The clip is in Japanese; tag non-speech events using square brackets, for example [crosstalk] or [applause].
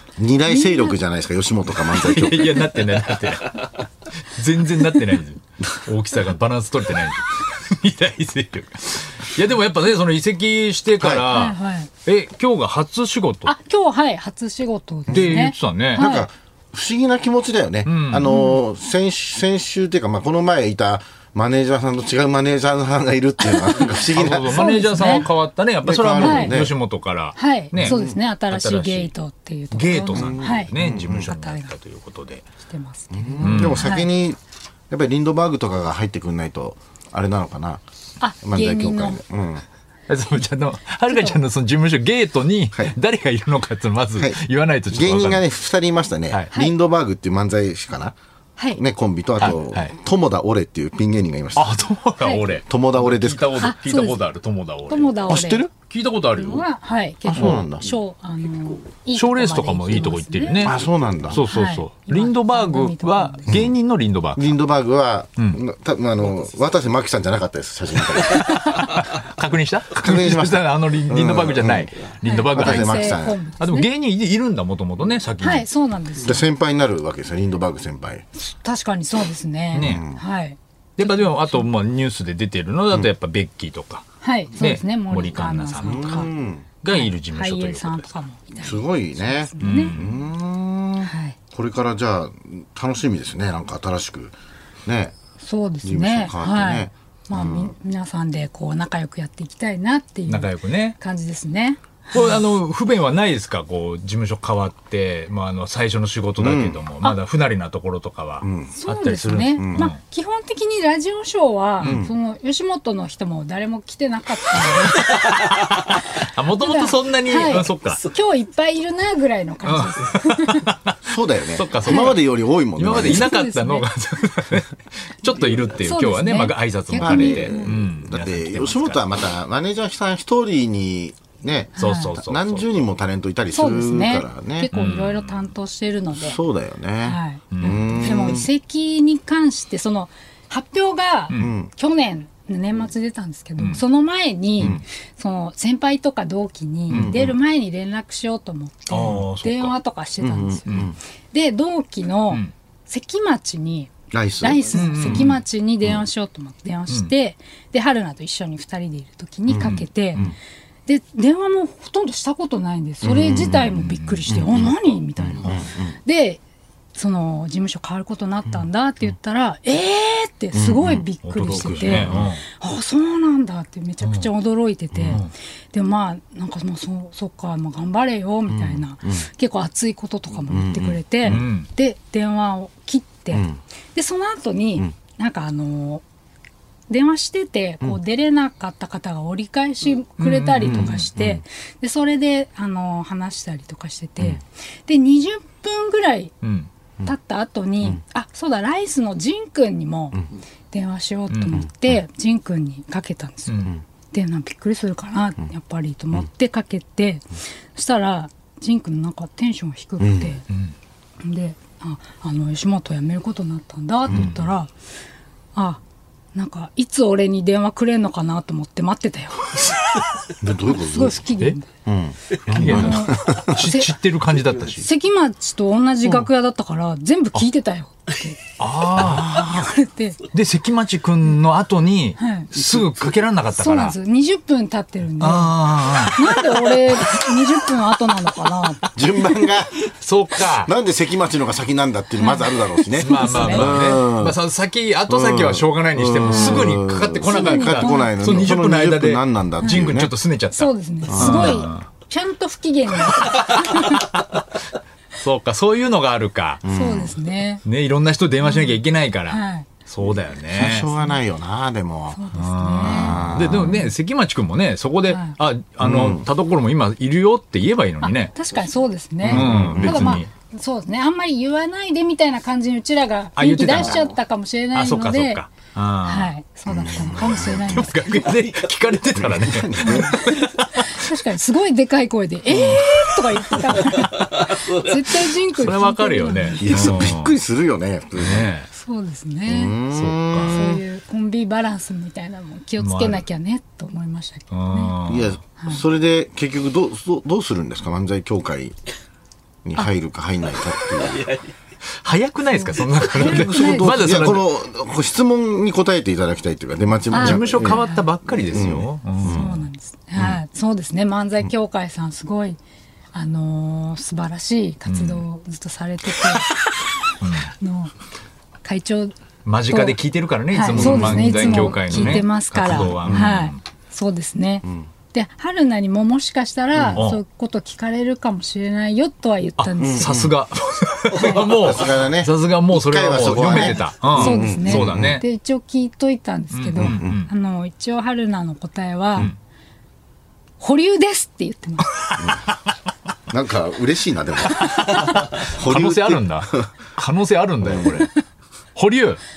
二大勢力じゃないですか吉本か漫才協いや会いや、なってない、なってない。全然なってないんですよ大きさがバランス取れてないんです [laughs] よ二大勢力。いや、でもやっぱね、その移籍してから、はいはいはいえ、今日が初仕事っあ、今日はい、初仕事ですて言っねて。たね。なんか不思議な気持ちだよね、あのー先週先週っていうか、まあ、この前いたマネージャーさんと違うマネージャーさんがいるっていうのはなんか不思そ議なうそうマネージャーさんは変わったね。やっぱそれははも、いう吉本から。はい、そうですね。新しいゲー。トっていうところのゲートさんのはい、ね、事務所にな方っがたということで。来てますけど、でも先にやっぱりリンドバーグとかが入ってくんないとあれなのかなあ漫才協芸人の会で、うん、そうちゃんの、はるかちゃんのその事務所ゲートにはい誰がいるのかってまずはい言わないとちょっと芸わか人んながい。ね2人いましたね、はいリンドバーグっていう漫才師かな、はい、ね、コンビとあと、はいはい友田オレっていうピン芸人がいましたあ、友田俺。友田オレです聞いたかこと、聞いたことある、友田俺。友田あ知ってる聞いたことあるよ。は、はい、結そうなん構だ、賞、あの、いい賞レースとかもいいとこ行ってるよね。あそうなんだそうそうそはう。いリンドバーグは、芸人のリンドバーグ。リンドバーグは、多分あの渡瀬真希さんじゃなかったです写真から確認した確認しましたあのリンリンドバーグじゃない。リンドバーグは入いってマないキ男性さんコンビあ、でも芸人いるんだ、もともとね、先に。はい、そうなんですでよ。先輩になるわけですよリンドバーグ先輩確かにそうですね。ねはい。やっぱでも、あと、まあ、ニュースで出てるのだと、やっぱ、ベッキーとかはい、そうですね。ね森川奈さんとか、がいる事務所俳とい優うこさとんでと。かもいたりすごいねね。はい、これからじゃあ楽しみですねなんか新しくねそうです事務所変わね。ってねはい。まあ、み、皆さんで、こう、仲良くやっていきたいなってい仲良うくね。感じですね。これあの不便はないですかこう事務所変わって、まあ、あの最初の仕事だけども、まだ不慣れなところとかはあそっうたでりすするね。うんまあ、基本的にラジオショーは、その、吉本の人も誰も来てなかったあもと [laughs] もとそんなに、はいあそっかので、今日いっぱいいるな、ぐらいの感じです。そうだよねそっかそっか今までより多いもんね今までい毎日なかったのが、 [laughs] ちょっといるっていうそうですね今日はね、まあ、挨拶も兼ねて、逆にうんだって皆さん吉来ます本からはまたマネージャーさん一人にねそうそうそうそう何十人もタレントいたりするそかうですねらね結構いろいろ担当してるので、そうだよはね、い、でも移籍に関してその発表が去年、年末出たんですけど、その前に、その先輩とか同期に出る前に連絡しようと思って、あーそっか電話とかしてたんですよ、で同期の関町に、ライスライスの関町に電話しようと思って電話して、で春菜と一緒に2人でいる時にかけて、で電話もほとんどしたことないんでそれ自体もびっくりして「あ何?」みたいな。でその事務所変わることになったんだって言ったら「ええー!」ってすごいびっくりして驚くて、よねあそうなんだってめちゃくちゃ驚いてて、でまあなんかもうそそっか、まあ、頑張れよみたいな、結構熱いこととかも言ってくれて、んで電話を切って、でその後に、なんかあのー電話しててこう出れなかった方が折り返しくれたりとかしてでそれであのー話したりとかしててで20分ぐらいうん経った後に、あそうだライスのジン君にも電話しようと思って、ジン君にかけたんですよ。でなんかびっくりするかなやっぱりと思ってかけて、そしたらジン君なんかテンション低くて、で「ああの吉本辞めることになったんだ」って言ったら「あなんかいつ俺に電話くれんのかなと思って待って [laughs] たよ」でどういうこすとごい不機嫌でいや [laughs] 知知ってる感じだったし。関町と同じ楽屋だったから全部聞いてたよってあ言われてあ。で、関町くんの後にはい、すぐかけらんなかったそかうなんら。ですよ20分経ってるんでなああ。んで俺20分後なのかなって順番がそうか。なんで関町のが先なんだっていうのまずあるだろうしね。まあまあまあね。うんまあ、その先、後先はしょうがないにしても、すぐにかかってこなかっすぐにたかかってこないのにその20分の間で、その20分何なんだっていうねジン君ちょっと拗ねちゃった。そうですねすごいちゃんと不機嫌になったそうか、そういうのがあるか。そうですねね、いろんな人電話しなきゃいけないから。はいそうだよねし。ょうがないよな、でも。で、でもね、関町君もね、そこで、はいあ、あの、田所も今いるよって言えばいいのにね。確かにそうですねうんただま別あそうですねあんまり言わないでみたいな感じにうちらがあ言っ雰囲て気出たのしちゃったかもしれなあ、いそっのかそっでか。あーはいそうだったのかもしれないんです楽屋で聞かれてた [laughs] らね。確かにすごいでかい声で「えー!」とか言ってたから絶対ジン君 [laughs] それわかるよね。いや、そうびっくり。りするよね、普通ね。ねそうですねえ。そっか。そういうコンビバランスみたいなのも気をつけなきゃねと思いましたけどねうんいや、それで結局どう、どうどうするんですか漫才協会に入るか入んないかっていう。早くないですかそんなこと早くないまだいや、そこの、事の、こう質問に答えていただきたいっていうか、出待ちも。あ務所変わっったばっかりですよ。うんそうなんですはいそうですね漫才協会さんすごいあのー素晴らしい活動をずっとされててあの会長間近で聞いてるからね、いつものそうですね漫いつ才も協会の聞いね、てます活から、動は。うんはい、そうですね。で春菜にももしかしたら、うんそういうこと聞かれるかもしれないよとは言っあたんですさす [laughs] が。もう、さすがだねさすがもうそれはもう一回はそこ読はねめてた。うんそうですね。そうだね。で一応聞いといたんですけど、うんうんうんあの一応春菜の答えは、保留ですって言っ [laughs] てます。た。なんか嬉しいな、でも。保留って可能性あるんだ。可能性あるんだよ、これ。保留。